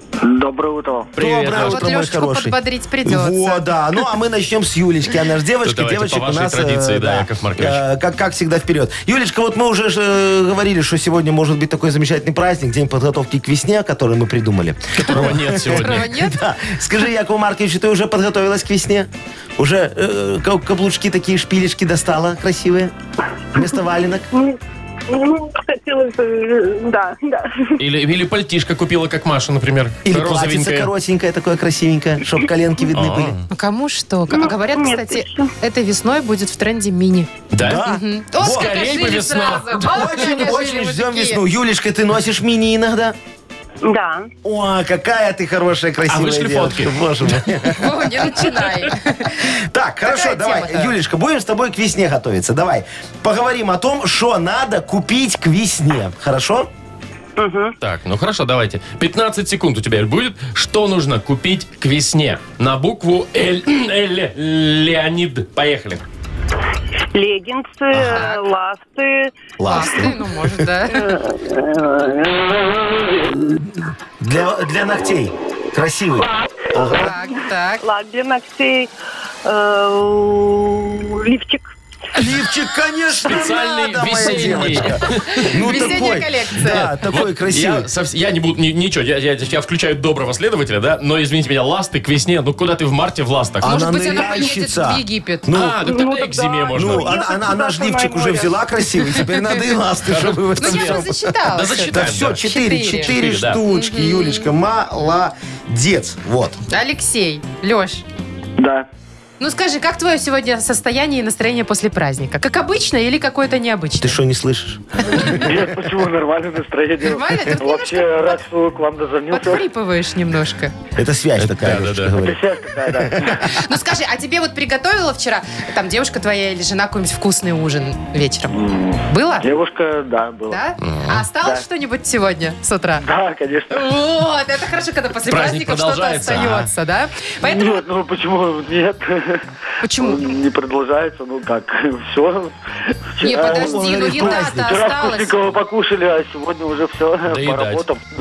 Доброе утро. Привет, Доброе Лёш. утро, Вот мой Лешечку хороший. подбодрить придется. Во, да. Ну, а мы начнем с Юлечки. Она же девочка, давайте девочек по вашей у нас... э, традиции, да, Яков Маркович. э, как, как всегда, вперед. Юлечка, вот мы уже ж, э, говорили, что сегодня может быть такой замечательный праздник, день подготовки к весне, который мы придумали. Которого нет Которого сегодня. нет? Да. Скажи, Якову Марковичу, ты уже подготовилась к весне? Уже э, ка- каблучки такие, шпилечки достала красивые? Вместо валенок? Ну, хотелось, э, да, да. Или, или пальтишко купила, как Маша, например. Или платьице розовенькое. коротенькое, такое красивенькое, чтобы коленки видны А. были? Ну, Кому что? Как- Ну, Говорят, нет, кстати, еще. этой весной будет в тренде мини. Да? Мгм. О, скорей скажи бы не весна. сразу. О, скорей бы Очень-очень мужики. ждем весну. Юлечка, ты носишь мини иногда? Да. О, какая ты хорошая, красивая А вышли девочка. фотки? Боже мой. Вова, не начинай. Так, хорошо, Какая давай, тема-то? Юлечка, будем с тобой к весне готовиться. Давай, поговорим о том, что надо купить к весне. Хорошо? Так, ну хорошо, давайте. 15 секунд у тебя Эль, будет. Что нужно купить к весне? На букву Л. Л- Леонид. Поехали. леггинсы, э, ласты. Ласты. Ласты, ну, может, да. А, Для, для ногтей. Красивый. Так, так. Лак для ногтей, э, лифчик. Лифчик, конечно, Специальный надо, моя весенний. девочка. Ну, Весенняя такой, коллекция. Да, такой красивый. Я, совс- я не буду, ни- ничего, я, я- я включаю доброго следователя, да, но, извините меня, ласты к весне, ну куда ты в марте в ластах? А, Может Она быть, она поедет ныряльщица. в Египет. Ну, а, так тогда ну, и к да. зиме можно. Ну, она, она, она же лифчик уже взела красивый, теперь надо и ласты, чтобы вы Ну, я там- же засчитала. Да Да засчитаем, все, да. четыре, Четыре. четыре Четыре, да. штучки, Юлечка, молодец. Вот. Алексей, Леш, Да. ну скажи, как твое сегодня состояние и настроение после праздника? Как обычно или какое-то необычное? Ты что, не слышишь? Нет, почему нормальное настроение? Нормально? Ты вот Вообще немножко рад, что к вам дозвонился. Подхрипываешь немножко. Это связь такая, да, да, Лешечка да. говорит. Сейчас какая, да. Ну скажи, а тебе вот приготовила вчера там девушка твоя или жена какой-нибудь вкусный ужин вечером? Было? Девушка, да, была. Да? А осталось что-нибудь сегодня с утра? Да, конечно. Вот, это хорошо, когда после Праздник праздников что-то продолжается, остается, да? Поэтому Нет, ну почему нет? почему? Не продолжается, ну как, все. Не, а, подожди, ну еда-то Вчера осталась. вкусненького покушали, а сегодня уже все по Доедать. работам.